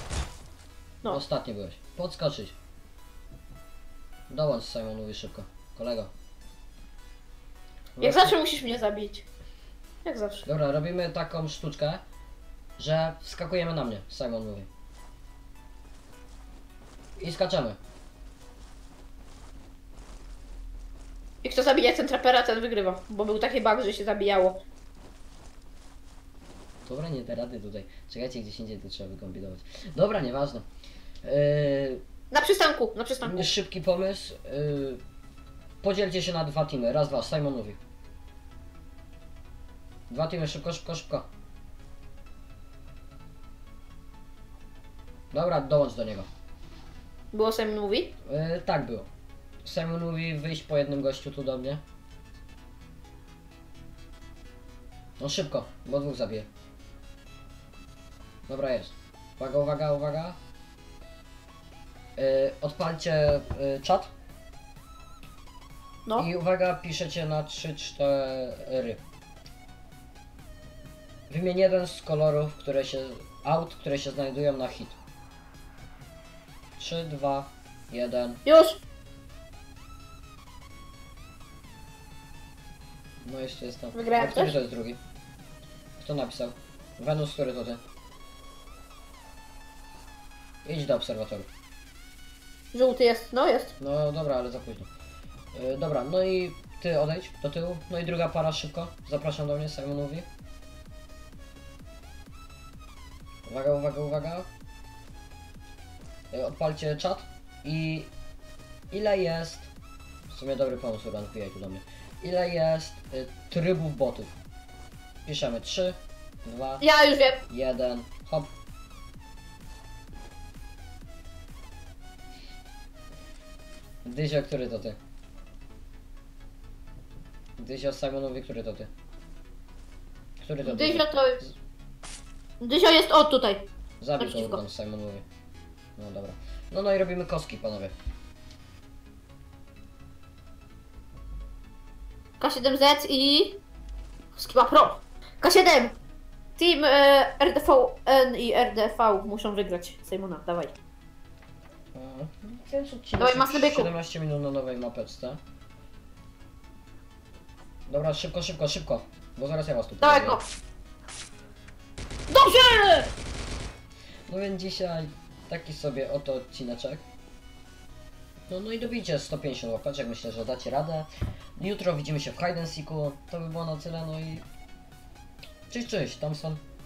No. Ostatni byłeś. Podskoczyć. Dołącz Simon mówi szybko. Kolego. Jak zawsze musisz mnie zabić. Jak zawsze. Dobra, robimy taką sztuczkę, że wskakujemy na mnie, Simon mówi. I skaczemy. I kto zabija ten trapera, ten wygrywa. Bo był taki bug, że się zabijało. Dobra, nie da rady tutaj. Czekajcie, gdzieś indziej tu trzeba wykombinować. Dobra, nieważne. Yy, Na przystanku, na przystanku. szybki pomysł. Yy, podzielcie się na dwa teamy. Raz, dwa, Simon mówi. Dwa teamy, szybko, szybko, szybko. Dobra, dołącz do niego. Było Simon mówi. Yy, tak było. Simon mówi wyjść po jednym gościu tu do mnie. No szybko, bo dwóch zabije. Dobra jest. Uwaga, uwaga, uwaga. Y, odpalcie y, czat No. i uwaga, piszecie na 3-4. Wymień jeden z kolorów, które się. aut, które się znajdują na hit. 3, 2, 1. Już! No jeszcze jest tam. Wygrałem A który też? to jest drugi? Kto napisał? Wenus, który to ty? Idź do obserwatorów. Żółty jest, no jest. No dobra, ale za późno. Yy, dobra, no i ty odejdź do tyłu. No i druga para szybko. Zapraszam do mnie, Simon mówi. Uwaga, uwaga, uwaga. Yy, odpalcie czat i ile jest. W sumie dobry pomysł, Uran, wbijaj tu do mnie. Ile jest y, trybów botów? Piszemy 3, 2, Ja już wiem. 1, hop. Dyzio, który to ty? Dyzio Simonowi, który to ty? Który to Dyzio to... Dyzio jest o tutaj. Zabij to. Urban Simonowi. No dobra. No no i robimy kostki, panowie. K7Z i... Skiba Pro. K7! Team e, RDVN i RDV muszą wygrać. Simona, dawaj. E, odcinek Dawaj, masny byku. 17 minut na nowej mapeczce. Dobra, szybko, szybko, szybko. Bo zaraz ja was tu Dawaj pojawię. go! Dobrze! No więc dzisiaj taki sobie oto odcineczek. No, no i dobijcie 150 łapeczek, myślę, że dacie radę. Jutro widzimy się w Hide and Seeku, to by było na tyle, no i... Cześć, cześć, Thompson.